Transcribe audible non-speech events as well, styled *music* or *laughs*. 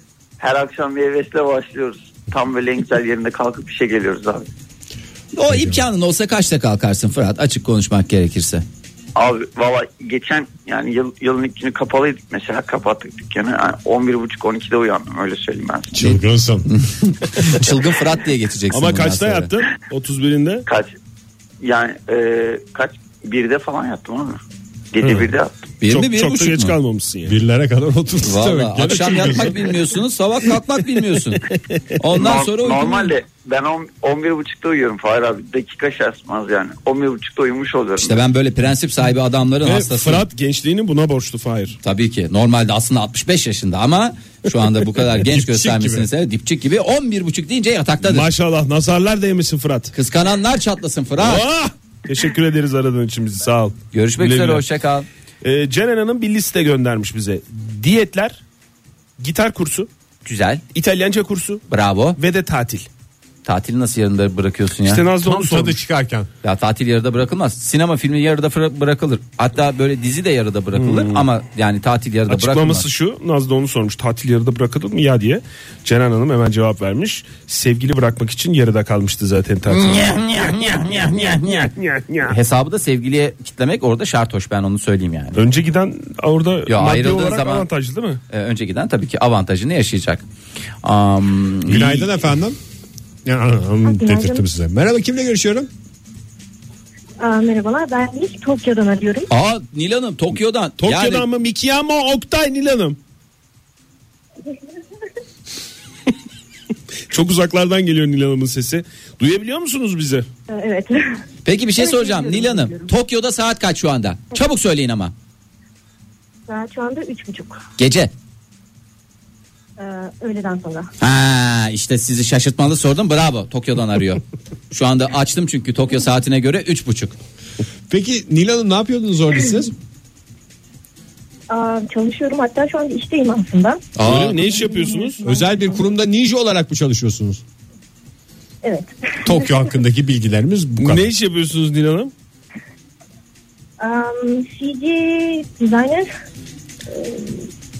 her akşam bir hevesle başlıyoruz. Tam böyle en güzel yerinde kalkıp işe geliyoruz abi. O imkanın olsa kaçta kalkarsın Fırat açık konuşmak gerekirse. Abi valla geçen yani yıl, yılın ilk günü kapalıydık mesela kapattık dükkanı. Yani 11.30-12'de uyandım öyle söyleyeyim ben. size. Çılgınsın. *laughs* Çılgın Fırat diye geçeceksin. Ama bundan kaçta sonra. yattın? 31'inde. Kaç yani e, kaç birde falan yattım abi. Gece birde yattım. Bir Çok, mi bir çok da buçuk geç mu? kalmamışsın yani. Birlere kadar oturduk. Vallahi Tabii. Gene akşam çılgınsın. yatmak bilmiyorsunuz sabah kalkmak bilmiyorsun. Ondan Nor- sonra uyku- Normalde ben on- 11.30'da uyuyorum Fahir abi. Dakika şaşmaz yani. 11.30'da uyumuş oluyorum. İşte ben böyle prensip sahibi adamların Ve hastası. Fırat gençliğini buna borçlu Fahir. Tabii ki normalde aslında 65 yaşında ama şu anda bu *laughs* *laughs* kadar genç göstermesini sebebi dipçik gibi 11 buçuk deyince yataktadır. Maşallah nazarlar değmesin Fırat. Kıskananlar çatlasın Fırat. Ah! Teşekkür ederiz aradığın için bizi sağ ol. Görüşmek Güle üzere güle. hoşça kal. Ee, Ceren Hanım bir liste göndermiş bize. Diyetler, gitar kursu, Güzel. İtalyanca kursu Bravo. ve de tatil. Tatili nasıl yarında bırakıyorsun ya? İşte Nazlı Tam onu tadı sormuş. çıkarken. Ya tatil yarıda bırakılmaz. Sinema filmi yarıda fıra- bırakılır. Hatta böyle dizi de yarıda bırakılır ama yani tatil yarıda bırakılmaz. Hmm. Açıklaması şu *laughs* Nazlı onu sormuş tatil yarıda bırakılır mı ya diye. Ceren Hanım hemen cevap vermiş. Sevgili bırakmak için yarıda kalmıştı zaten tatil. Hesabı da sevgiliye kitlemek orada şart hoş ben onu söyleyeyim yani. Önce giden orada Yo, maddi ayrıldığı olarak zaman- avantajlı değil mi? Ee, önce giden tabii ki avantajını yaşayacak. Am, Günaydın efendim. Ya, dedirttim size. Merhaba kimle görüşüyorum? Aa, merhabalar ben ilk Tokyo'dan arıyorum. Aa Nil Hanım Tokyo'dan. Tokyo'dan Yani mı Mikiya mı Oktay Nil Hanım? Çok uzaklardan geliyor Nil Hanım'ın sesi. Duyabiliyor musunuz bizi? Ee, evet. *laughs* peki bir şey Evet, soracağım dinliyorum, Nil Hanım. dinliyorum. Tokyo'da saat kaç şu anda? Çabuk söyleyin ama. Saat şu anda üç buçuk. Gece. Ee, öğleden sonra. Ha işte sizi şaşırtmalı sordum. Bravo. Tokyo'dan arıyor. Şu anda açtım çünkü Tokyo saatine göre üç buçuk. Peki Nil Hanım ne yapıyordunuz orada siz? Aa, çalışıyorum hatta şu anda işteyim aslında. Aa, Öyle mi? Ne iş yapıyorsunuz? Özel bir kurumda ninja olarak mı çalışıyorsunuz? Evet. *laughs* Tokyo hakkındaki bilgilerimiz bu kadar. Ne iş yapıyorsunuz Nil Hanım? Um, CG designer. Ee,